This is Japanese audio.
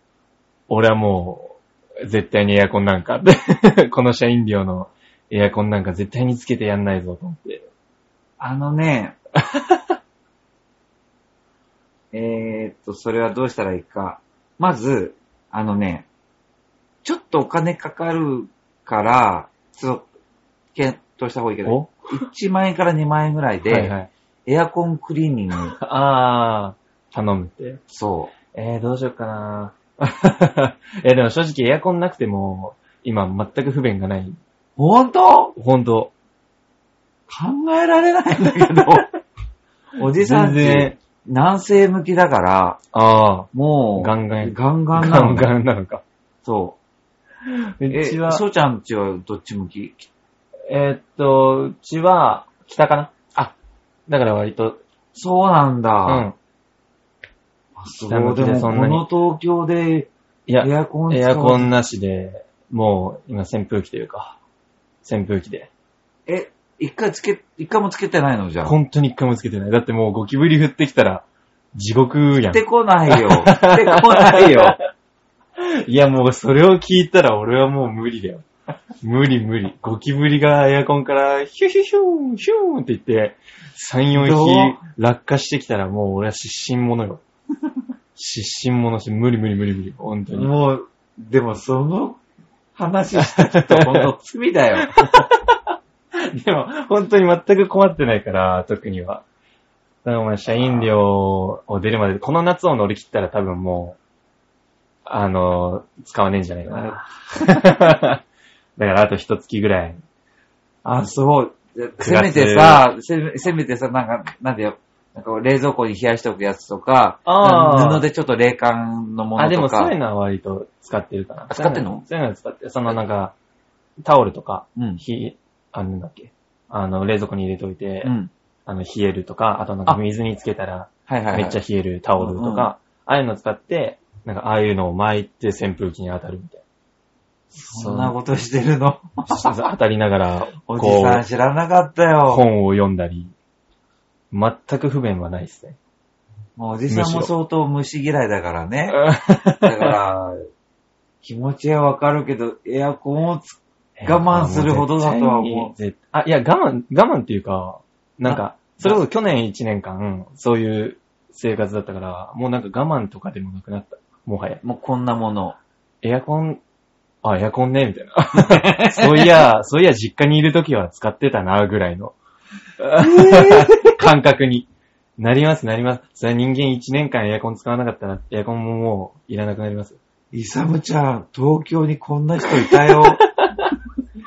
俺はもう、絶対にエアコンなんか、 この社員寮のエアコンなんか絶対につけてやんないぞと思って。あのね、 えーっと、それはどうしたらいいか。まず、あのね、ちょっとお金かかるから、ちょっと検討した方がいいけど、お1万円から2万円ぐらいで、はいはい。エアコンクリーニング、あー、頼むって。そえー、どうしようかな えー、でも正直エアコンなくても、今全く不便がない。う。本当ほんと。考えられないんだ けど、おじさん全ち然、南西向きだから、あー、もう、ガンガンガンガンなガのンねガンなのか。そうう。え、ちは、そうちゃんちはどっち向きえーっと、うちは、北かなあ、だから割と、そうなんだ。うん。あそう北向できでも、そんこなにの東京でいエや、アコン使うエアコンなしで、もう今扇風機というか、扇風機で。え、一回つけ、一回もつけてないのじゃあ。本当に一回もつけてない。だってもうゴキブリ降ってきたら地獄来やんて。こない よ。来てこないよ。いやもうそれを聞いたら俺はもう無理だよ。無理無理。ゴキブリがエアコンからヒュヒュヒューン、ヒューンって言って、3、4どう匹落下してきたらもう俺は失神者よ。失神者して無理無理無理無理。本当に。もう、でもその話した人、ほんと罪だ よ。でも、本当に全く困ってないから、特には。だからお前、社員寮を出るまで、この夏を乗り切ったら多分もう、あの、使わねえんじゃないかな。だ からあと一月ぐらい。あ、そう。月せめてさ、せめせめてさ、なんか、なんでよ、なんか冷蔵庫に冷やしておくやつとか、あー布でちょっと冷感のもあ、のでともか。そういうのは割と使ってるかな。あ使ってんのそういうのは使ってる。そのなんか、タオルとか、うん。ひ、あの、なんだっけ。あの、冷蔵庫に入れといて、うん。あの、冷えるとか、あとなんかあ水につけたら、はいはい、はい。めっちゃ冷えるタオルうんうとんか、ああいうの使って、なんかああいうのを巻いて扇風機に当たるみたいそんなことしてるの。な。当たりながら、おじこさんう、知らなかったよ。本を読んだり、全く不便はないです ね。もうおじさんもむし相当虫嫌いだからね。 だから、気持ちはわかるけど、エアコンをつ、我慢するほどだとは思う絶対に。絶あ、いや、我慢、我慢っていうか、なんか、それこそ去年1年間、そういう生活だったから、もうなんか我慢とかでもなくなった。もはや。もうこんなもの。エアコン、あ、エアコンね、みたい な。そういや、そういや、実家にいるときは使ってたな、ぐらいの。感覚に。なります、なります。それは人間1年間エアコン使わなかったら、エアコンももういらなくなります。イサムちゃん、東京にこんな人いたよ。